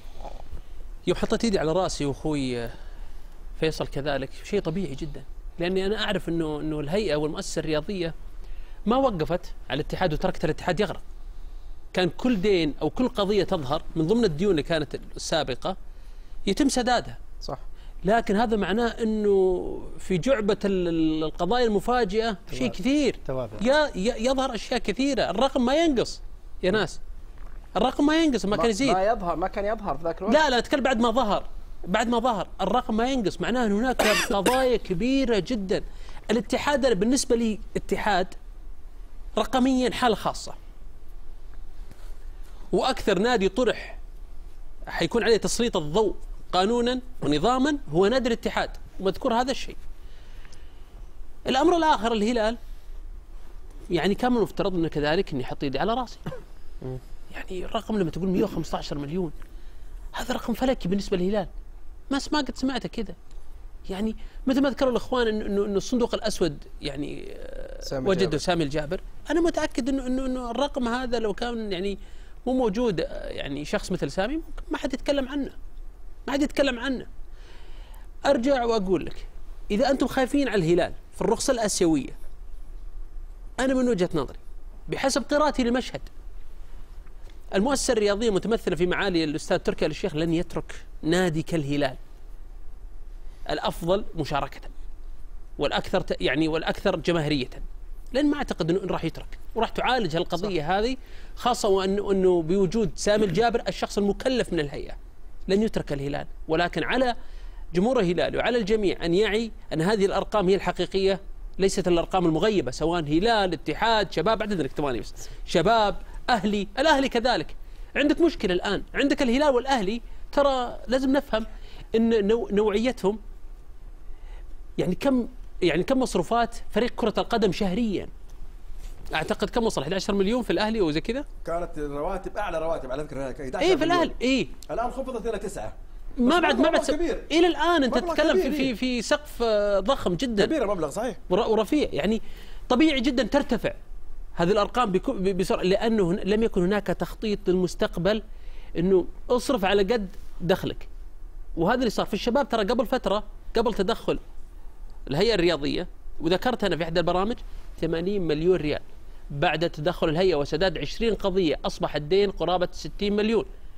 يوم حطيت ايدي على رأسي وأخوي فيصل كذلك شيء طبيعي جدا. لأني أنا أعرف إنه إنه الهيئة والمؤسسة الرياضية ما وقفت على الاتحاد وتركت الاتحاد يغرق. كان كل دين أو كل قضية تظهر من ضمن الديون اللي كانت السابقة يتم سدادها. صح. لكن هذا معناه إنه في جعبة ال- القضايا المفاجئة شيء كثير. يا يظهر أشياء كثيرة. الرقم ما ينقص يا ناس. الرقم ما ينقص ما كان يزيد. ما يظهر ما كان يظهر في ذاك الوقت. لا لا أتكلم بعد ما ظهر. بعد ما ظهر الرقم ما ينقص. معناه إن هناك قضايا كبيرة جدا. الاتحاد أنا بالنسبة لي اتحاد رقميا حالة خاصة. وأكثر نادي طرح حيكون عليه تسليط الضوء قانونا ونظاما هو نادي الاتحاد. ومذكور هذا الشيء. الأمر الآخر الهلال. يعني كان المفترض إنه كذلك اني أحط يدي على رأسي. يعني الرقم لما تقول 115 مليون هذا رقم فلكي بالنسبة للهلال. ما ما قد سمعته كذا. يعني مثل ما ذكروا الأخوان انه إنه الصندوق الأسود يعني آه، سامي وجده جابر. سامي الجابر. أنا متأكد انه انه إنه الرقم هذا لو كان يعني مو موجود آه، يعني شخص مثل سامي ممكن ما حد يتكلم عنه. ما حد يتكلم عنه. أرجع وأقول لك إذا أنتم خايفين على الهلال في الرخصة الآسيوية أنا من وجهة نظري بحسب قراءتي لمشهد المؤسسة الرياضية متمثلة في معالي الأستاذ تركي الشيخ لن يترك نادي كالهلال. الأفضل مشاركة. والأكثر يعني والأكثر جماهيرية. لأن ما أعتقد أنه راح يترك. وراح تعالج هالقضية هذه خاصة وأنه أنه بوجود سامي الجابر الشخص المكلف من الهيئة. لن يترك الهلال. ولكن على جمهور الهلال وعلى الجميع أن يعي أن هذه الأرقام هي الحقيقية ليست الأرقام المغيبة سواء هلال اتحاد شباب بعد إذنك ثواني بس. شباب أهلي الأهلي كذلك. عندك مشكلة الآن. عندك الهلال والأهلي ترى لازم نفهم أن نوع نوعيتهم يعني كم يعني كم مصروفات فريق كرة القدم شهريا؟ أعتقد كم وصل 11 مليون في الأهلي أو زي كذا؟ كانت الرواتب أعلى رواتب على فكرة 11 اي في. الأهلي اي الآن خفضت إلى 9 ما بعد ما بعد. كبير. إلى الآن أنت تتكلم في في. في سقف آه، ضخم جدا. كبير المبلغ صحيح. ور- ورفيع. يعني طبيعي جدا ترتفع. هذه الأرقام بسرعة لأنه لم يكن هناك تخطيط للمستقبل إنه اصرف على قد دخلك. وهذا اللي صار في الشباب ترى قبل فترة قبل تدخل الهيئة الرياضية وذكرت أنا في إحدى البرامج 80 مليون ريال. بعد تدخل الهيئة وسداد 20 قضية أصبح الدين قرابة 60 مليون.